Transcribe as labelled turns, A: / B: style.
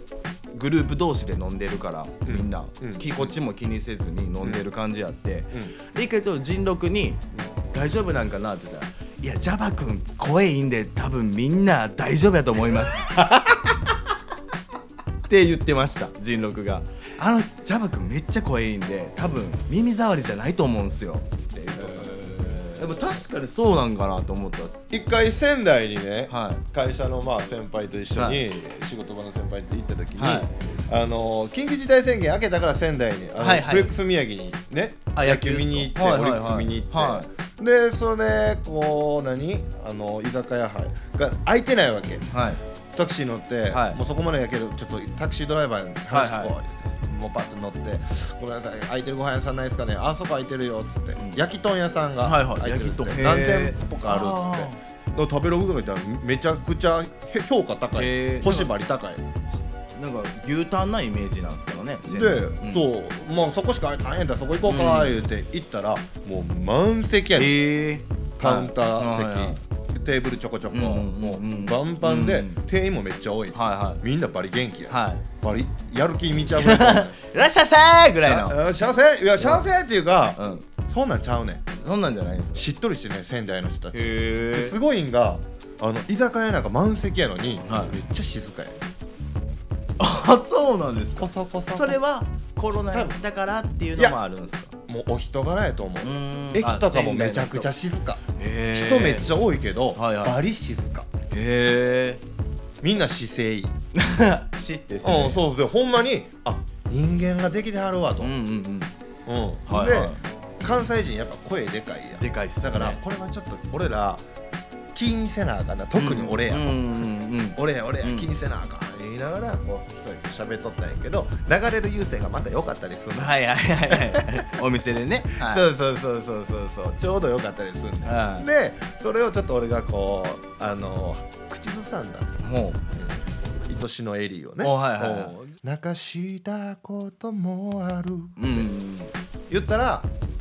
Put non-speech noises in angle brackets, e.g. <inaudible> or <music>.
A: グループ同士で飲んでるから、みんな、
B: うん
A: きこっちも気にせずに飲んでる感じやって、
B: ん
A: で一回ちょっと人六に、大丈夫なんかな?」って言ったら「いやジャバ君声いいんで多分みんな大丈夫やと思います」って言ってました人六が「あのジャバ君めっちゃ声いいんで多分耳障りじゃないと思うんすよ」つって言ってますでも確かにそうなんかなと思ったっす
B: 一回仙台にね、
A: はい
B: 会社のまあ先輩と一緒に、
A: はい
B: 仕事場の先輩と行った時に、
A: はい
B: あのー緊急事態宣言明けたから仙台にあの、
A: はいはい
B: フレックス宮城にね
A: あ
B: 野球
A: 野球です
B: 見
A: か
B: に行って、
A: はいはいはい
B: オリックス見に行って、
A: は
B: でそれこう何あの居酒屋杯が空いてないわけ
A: はい
B: タクシー乗って、
A: はい
B: もうそこまでやけどちょっとタクシードライバーに話し
A: はい
B: こう、
A: はい
B: もうパッと乗って「ごめんなさい空いてるご飯屋さんないですかねあそこ空いてるよ」っつって、焼き豚屋さんが
A: はいはい
B: 空いてるっつって、
A: 焼き豚
B: 何
A: へ
B: 店
A: ー
B: 舗かあるっつって。だから食べログとか言ったらめちゃくちゃへ評価高
A: へ
B: い
A: ー
B: 星張り高い
A: なんか牛タンなイメージなんですけどね
B: で、
A: うん
B: そうまあそこしかないんやったらそこ行こうか言うて行ったら、もう満席やねん
A: へえ
B: カウンター席、
A: はいはい
B: テーブルちょこちょこ、
A: んうん
B: も
A: うんうん
B: うバンバンで、
A: うん
B: 店員もめっちゃ多い、
A: はいはい
B: みんなバリ元気や、
A: は
B: バリやる気満ちゃうぐらい
A: い <laughs> らっしゃいさーぐらいの
B: ああ幸せいや幸せっていうか、
A: うん
B: そんなんちゃうねん
A: そんなんじゃないんですか
B: しっとりしてね仙台の人たち
A: へ
B: すごいんがあの居酒屋なんか満席やのに、
A: はい
B: めっちゃ静かやねん
A: あそうなんです
B: コソコソ
A: それはコロナだからっていうのもあるんですか
B: もうお人柄やと思う
A: ーん
B: 駅とか
A: あ
B: も
A: 仙台の人
B: めちゃくちゃ静か
A: へー
B: 人め
A: <laughs>
B: っちゃ多いけど、
A: はいはい
B: バリ静か
A: へえ
B: みんな姿勢いい、
A: 知ってです
B: う
A: ね
B: んそうでほんまにあ人間ができてはるわと、
A: う
B: うんん
A: うんうんはい
B: で、
A: はい
B: 関西人やっぱ声でかいやん
A: でかいっすね
B: だからこれはちょっと俺ら気にせなあかんな特に俺や、
A: うんうんうん
B: 俺や俺や
A: うん
B: 気にせなあかん言いながらこうひそひそ喋っとったんやけど流れる優勢がまた良かったりするの、
A: はいはいはいはいお店でねはい
B: そうそうそうそうそうそうちょうど良かったりするんだよ、
A: はい
B: でそれをちょっと俺がこうあの口ずさんだ
A: も
B: 愛しのエリーをね
A: おはいはいはい
B: お泣かしたこともある
A: ううん
B: 言ったら